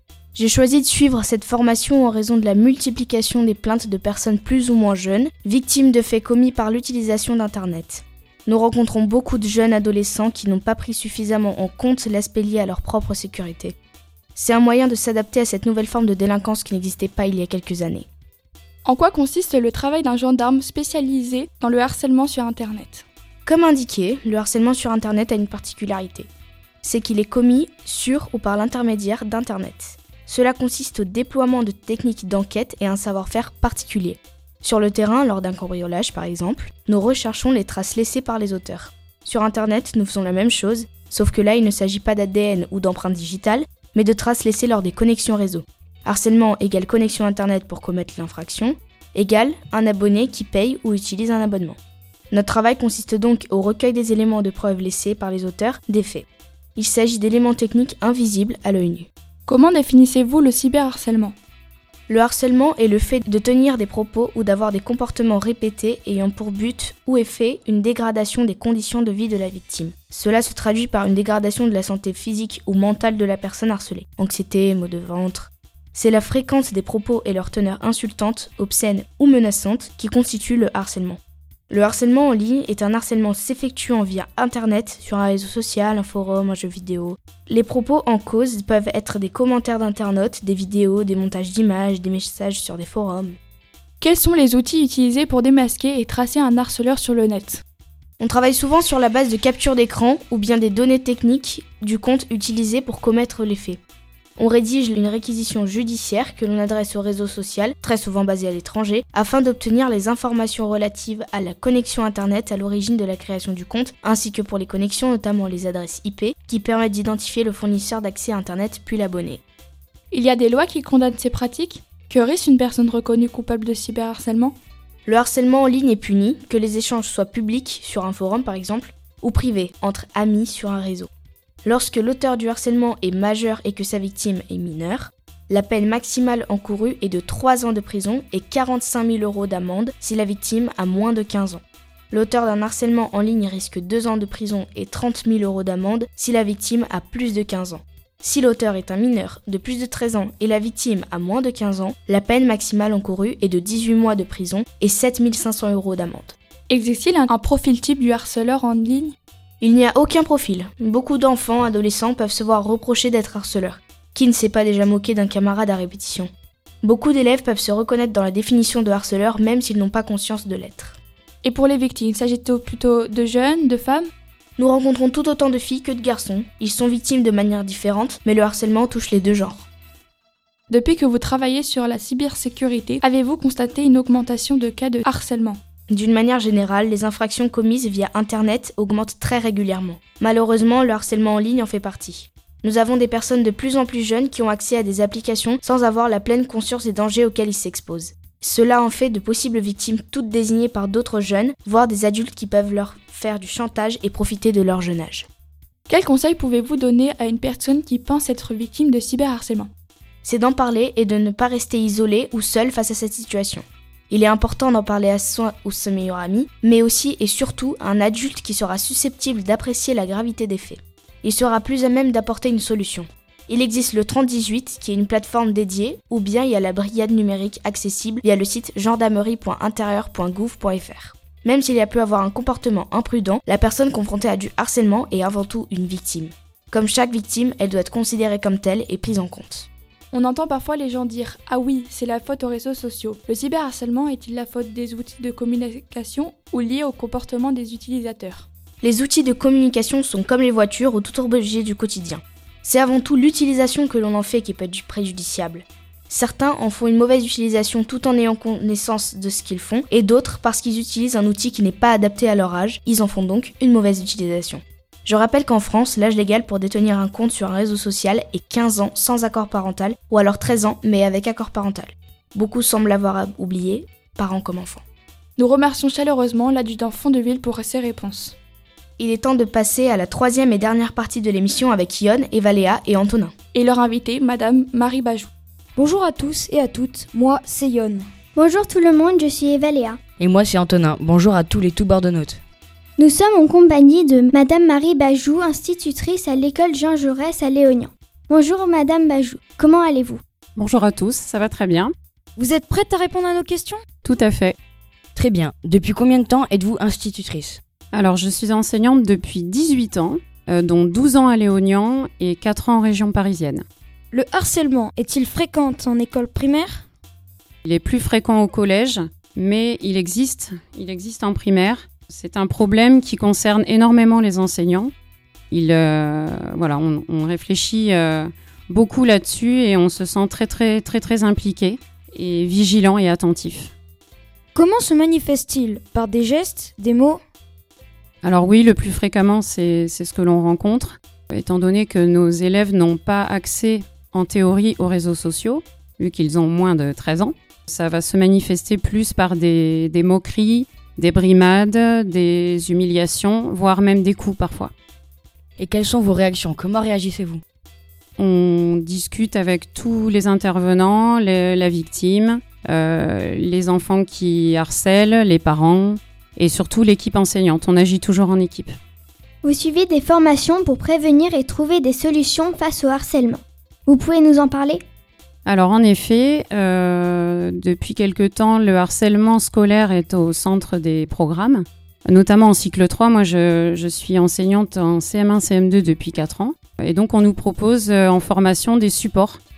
J'ai choisi de suivre cette formation en raison de la multiplication des plaintes de personnes plus ou moins jeunes, victimes de faits commis par l'utilisation d'Internet. Nous rencontrons beaucoup de jeunes adolescents qui n'ont pas pris suffisamment en compte l'aspect lié à leur propre sécurité. C'est un moyen de s'adapter à cette nouvelle forme de délinquance qui n'existait pas il y a quelques années. En quoi consiste le travail d'un gendarme spécialisé dans le harcèlement sur Internet? Comme indiqué, le harcèlement sur Internet a une particularité. c'est qu'il est commis sur ou par l'intermédiaire d'Internet. Cela consiste au déploiement de techniques d'enquête et un savoir-faire particulier. Sur le terrain, lors d'un cambriolage par exemple, nous recherchons les traces laissées par les auteurs. Sur Internet, nous faisons la même chose, sauf que là, il ne s'agit pas d'ADN ou d'empreintes digitales, mais de traces laissées lors des connexions réseau. Harcèlement égale connexion Internet pour commettre l'infraction, égale un abonné qui paye ou utilise un abonnement. Notre travail consiste donc au recueil des éléments de preuve laissés par les auteurs des faits. Il s'agit d'éléments techniques invisibles à l'œil nu. Comment définissez-vous le cyberharcèlement? Le harcèlement est le fait de tenir des propos ou d'avoir des comportements répétés ayant pour but ou effet une dégradation des conditions de vie de la victime. Cela se traduit par une dégradation de la santé physique ou mentale de la personne harcelée. Anxiété, maux de ventre. C'est la fréquence des propos et leur teneur insultante, obscène ou menaçante qui constitue le harcèlement. Le harcèlement en ligne est un harcèlement s'effectuant via Internet, sur un réseau social, un forum, un jeu vidéo. Les propos en cause peuvent être des commentaires d'internautes, des vidéos, des montages d'images, des messages sur des forums. Quels sont les outils utilisés pour démasquer et tracer un harceleur sur le net? On travaille souvent sur la base de capture d'écran ou bien des données techniques du compte utilisé pour commettre les faits. On rédige une réquisition judiciaire que l'on adresse au réseau social, très souvent basé à l'étranger, afin d'obtenir les informations relatives à la connexion Internet à l'origine de la création du compte, ainsi que pour les connexions, notamment les adresses IP, qui permettent d'identifier le fournisseur d'accès Internet puis l'abonné. Il y a des lois qui condamnent ces pratiques? Que risque une personne reconnue coupable de cyberharcèlement? Le harcèlement en ligne est puni, que les échanges soient publics, sur un forum par exemple, ou privés, entre amis sur un réseau. Lorsque l'auteur du harcèlement est majeur et que sa victime est mineure, la peine maximale encourue est de 3 ans de prison et 45 000 euros d'amende si la victime a moins de 15 ans. L'auteur d'un harcèlement en ligne risque 2 ans de prison et 30 000 euros d'amende si la victime a plus de 15 ans. Si l'auteur est un mineur de plus de 13 ans et la victime a moins de 15 ans, la peine maximale encourue est de 18 mois de prison et 7 500 euros d'amende. Existe-t-il un profil type du harceleur en ligne? Il n'y a aucun profil. Beaucoup d'enfants, adolescents peuvent se voir reprocher d'être harceleurs. Qui ne s'est pas déjà moqué d'un camarade à répétition Beaucoup d'élèves peuvent se reconnaître dans la définition de harceleur même s'ils n'ont pas conscience de l'être. Et pour les victimes, s'agit-il plutôt de jeunes, de femmes? Nous rencontrons tout autant de filles que de garçons. Ils sont victimes de manière différente, mais le harcèlement touche les deux genres. Depuis que vous travaillez sur la cybersécurité, avez-vous constaté une augmentation de cas de harcèlement? D'une manière générale, les infractions commises via Internet augmentent très régulièrement. Malheureusement, le harcèlement en ligne en fait partie. Nous avons des personnes de plus en plus jeunes qui ont accès à des applications sans avoir la pleine conscience des dangers auxquels ils s'exposent. Cela en fait de possibles victimes toutes désignées par d'autres jeunes, voire des adultes qui peuvent leur faire du chantage et profiter de leur jeune âge. Quel conseil pouvez-vous donner à une personne qui pense être victime de cyberharcèlement? C'est d'en parler et de ne pas rester isolé ou seul face à cette situation. Il est important d'en parler à son ou son meilleur ami, mais aussi et surtout à un adulte qui sera susceptible d'apprécier la gravité des faits. Il sera plus à même d'apporter une solution. Il existe le 3018 qui est une plateforme dédiée, ou bien il y a la brigade numérique accessible via le site gendarmerie.intérieur.gouv.fr. Même s'il y a pu avoir un comportement imprudent, la personne confrontée à du harcèlement est avant tout une victime. Comme chaque victime, elle doit être considérée comme telle et prise en compte. On entend parfois les gens dire Ah oui, c'est la faute aux réseaux sociaux. Le cyberharcèlement est-il la faute des outils de communication ou lié au comportement des utilisateurs? Les outils de communication sont comme les voitures ou tout objet du quotidien. C'est avant tout l'utilisation que l'on en fait qui peut être préjudiciable. Certains en font une mauvaise utilisation tout en ayant connaissance de ce qu'ils font, et d'autres parce qu'ils utilisent un outil qui n'est pas adapté à leur âge, ils en font donc une mauvaise utilisation. Je rappelle qu'en France, l'âge légal pour détenir un compte sur un réseau social est 15 ans sans accord parental, ou alors 13 ans mais avec accord parental. Beaucoup semblent l'avoir oublié, parents comme enfants. Nous remercions chaleureusement l'adjudant Fondeville pour ses réponses. Il est temps de passer à la troisième et dernière partie de l'émission avec Yon, Evaléa et Antonin. Et leur invité, Madame Marie Bajou. Bonjour à tous et à toutes, moi c'est Yon. Bonjour tout le monde, je suis Evaléa. Et moi c'est Antonin. Bonjour à tous les tout notes. Nous sommes en compagnie de Madame Marie Bajou, institutrice à l'école Jean Jaurès à Léognan. Bonjour Madame Bajou, comment allez-vous? Bonjour à tous, ça va très bien. Vous êtes prête à répondre à nos questions? Tout à fait. Très bien. Depuis combien de temps êtes-vous institutrice? Alors, je suis enseignante depuis 18 ans, euh, dont 12 ans à Léognan et 4 ans en région parisienne. Le harcèlement est-il fréquent en école primaire? Il est plus fréquent au collège, mais il existe, il existe en primaire. C'est un problème qui concerne énormément les enseignants. Il, voilà, on, on réfléchit beaucoup là-dessus et on se sent très très très très impliqué et vigilant et attentif. Comment se manifeste-t-il? Par des gestes, des mots? Alors oui, le plus fréquemment, c'est ce que l'on rencontre, étant donné que nos élèves n'ont pas accès en théorie aux réseaux sociaux, vu qu'ils ont moins de 13 ans. Ça va se manifester plus par des, des moqueries, des brimades, des humiliations, voire même des coups parfois. Et quelles sont vos réactions? Comment réagissez-vous? On discute avec tous les intervenants, la victime, euh, les enfants qui harcèlent, les parents et surtout l'équipe enseignante. On agit toujours en équipe. Vous suivez des formations pour prévenir et trouver des solutions face au harcèlement. Vous pouvez nous en parler? Alors en effet, euh, depuis quelque temps, le harcèlement scolaire est au centre des programmes, notamment en cycle 3. Moi, je, suis enseignante en CM1, CM2 depuis 4 ans. Et donc on nous propose euh, en formation des supports,